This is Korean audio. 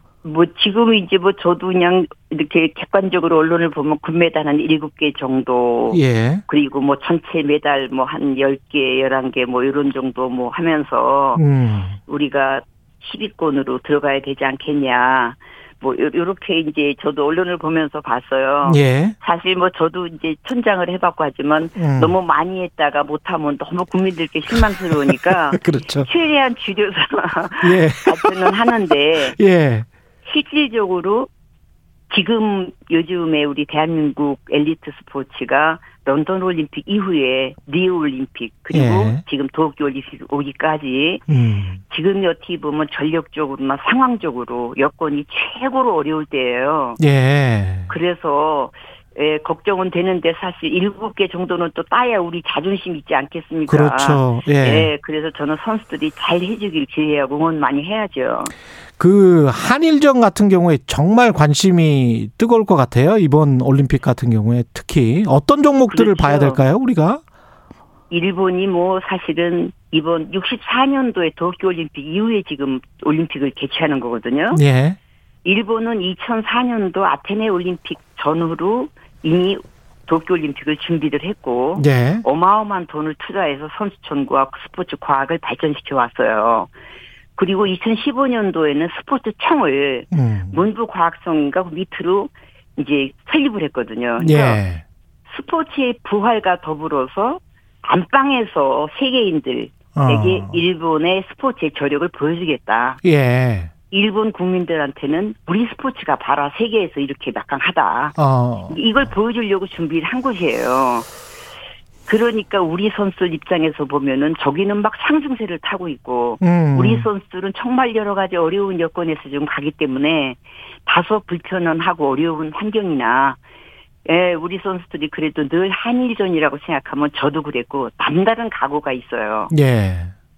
뭐 지금 이제 뭐 저도 그냥 이렇게 객관적으로 언론을 보면 금메달 한 일곱 개 정도 예. 그리고 뭐 전체 메달 뭐 한 열개 열한 개 뭐 이런 정도 뭐 하면서 음. 우리가 10위권으로 들어가야 되지 않겠냐. 뭐 요- 요렇게 이제 저도 언론을 보면서 봤어요. 예. 사실 뭐 저도 이제 천장을 해 봤고 하지만 음. 너무 많이 했다가 못 하면 너무 국민들께 실망스러우니까 그렇죠. 최대한 줄여서 예. 발표는 하는데 예. 실질적으로 지금 요즘에 우리 대한민국 엘리트 스포츠가 런던 올림픽 이후에 리우 올림픽 그리고 예. 지금 도쿄 올림픽 오기까지 음. 지금 어떻게 보면 전력적으로나 상황적으로 여건이 최고로 어려울 때예요. 예. 그래서 예, 걱정은 되는데 사실 일곱 개 정도는 또 따야 우리 자존심 있지 않겠습니까? 그렇죠. 예. 아. 예. 그래서 저는 선수들이 잘 해주길 기대하고 응원 많이 해야죠. 그 한일전 같은 경우에 정말 관심이 뜨거울 것 같아요. 이번 올림픽 같은 경우에 특히 어떤 종목들을 그렇죠. 봐야 될까요? 우리가 일본이 뭐 사실은 이번 64년도에 도쿄올림픽 이후에 지금 올림픽을 개최하는 거거든요. 예. 일본은 2004년도 아테네 올림픽 전후로 이미 도쿄올림픽을 준비를 했고 예. 어마어마한 돈을 투자해서 선수촌과 스포츠 과학을 발전시켜 왔어요. 그리고 2015년도에는 스포츠청을 음. 뭐, 문부과학성인가 그 밑으로 이제 설립을 했거든요. 그러니까 예. 스포츠의 부활과 더불어서 안방에서 세계인들에게 어. 일본의 스포츠의 저력을 보여주겠다. 예. 일본 국민들한테는 우리 스포츠가 봐라 세계에서 이렇게 막강하다. 어. 이걸 보여주려고 준비를 한 것이에요. 그러니까 우리 선수들 입장에서 보면은 저기는 막 상승세를 타고 있고 음. 우리 선수들은 정말 여러 가지 어려운 여건에서 지금 가기 때문에 다소 불편하고 어려운 환경이나 예, 우리 선수들이 그래도 늘 한일전이라고 생각하면 저도 그랬고 남다른 각오가 있어요. 예.